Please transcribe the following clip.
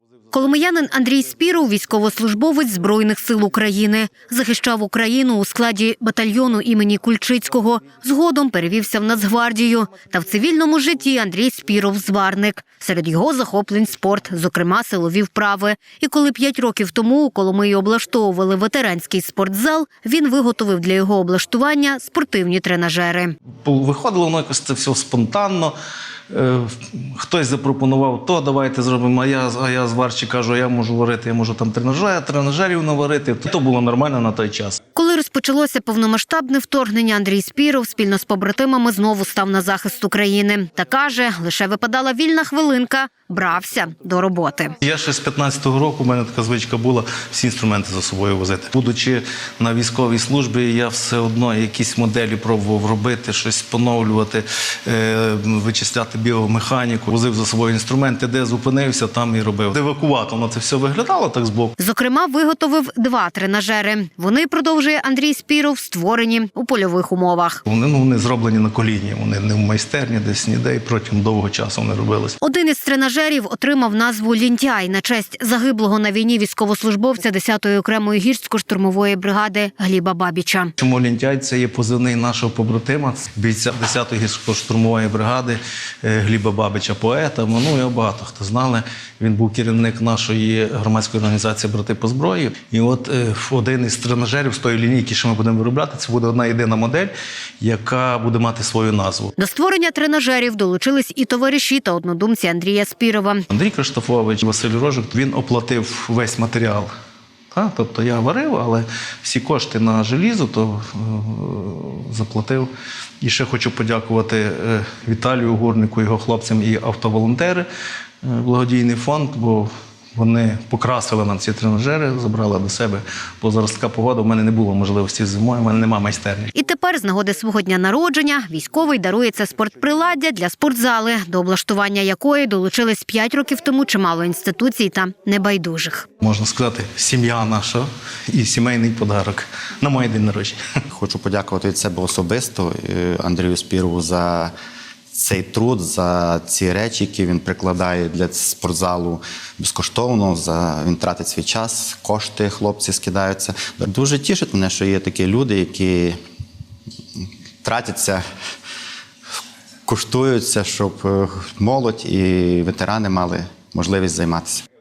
Коломиянин Андрій Спіров, військовослужбовець Збройних сил України, захищав Україну у складі батальйону імені Кульчицького. Згодом перевівся в Нацгвардію. Та в цивільному житті Андрій Спіров зварник. Серед його захоплень спорт, зокрема силові вправи. І коли п'ять років тому у Коломиї облаштовували ветеранський спортзал, він виготовив для його облаштування спортивні тренажери. Виходило воно якось це все спонтанно. Е, Хтось запропонував то, давайте зробимо. А я, а я зварчик кажу, я можу варити, я можу там тренажер, тренажерів наварити. То було нормально на той час. Коли розпочалося повномасштабне вторгнення, Андрій Спіров спільно з побратимами знову став на захист України. Та каже, лише випадала вільна хвилинка, брався до роботи. Я ще з 15-го року, у мене така звичка була всі інструменти за собою возити. Будучи на військовій службі, я все одно якісь моделі пробував робити, щось поновлювати, е, вичисляти біомеханіку, возив за собою інструменти, де зупинився, там і робив. Евакуаторно це все виглядало так збоку. Зокрема, виготовив два тренажери. Вони продовжує Андрій Спіров, створені у польових умовах. Вони ну вони зроблені на коліні. Вони не в майстерні, десь ніде і протягом довгого часу вони робились. Один із тренажерів отримав назву Лінтяй на честь загиблого на війні військовослужбовця 10-ї окремої гірсько-штурмової бригади Гліба Бабіча. Чому лінтяй це є позивний нашого побратима, бійця 10-ї гірсько-штурмової бригади е, Гліба Бабича, поета. Ну його багато хто знали. Він був керівник нашої громадської організації Брати по зброї. І от е, один із тренажерів з тої лінійки, що ми будемо виробляти, це буде одна єдина модель, яка буде мати свою назву. До створення тренажерів долучились і товариші та однодумці Андрія Спірова. Андрій Криштофович, Василь Рожик, він оплатив весь матеріал. Та, тобто я варив, але всі кошти на желізо то е, заплатив. І ще хочу подякувати е, Віталію Гурнику, його хлопцям і автоволонтери, е, благодійний фонд, бо вони покрасили нам ці тренажери, забрали до себе. Бо зараз така погода, в мене не було можливості зимою, в мене немає майстерні. І тепер, з нагоди свого дня народження, військовий дарує це спортприладдя для спортзали, до облаштування якої долучились п'ять років тому чимало інституцій та небайдужих. Можна сказати, сім'я наша і сімейний подарок на моє день народження. Хочу подякувати від себе особисто е, Андрію Спірову за цей труд, за ці речі, які він прикладає для спортзалу безкоштовно. За він тратить свій час, кошти хлопці скидаються. Дуже тішить мене, що є такі люди, які тратяться, коштуються, щоб е, молодь і ветерани мали можливість займатися.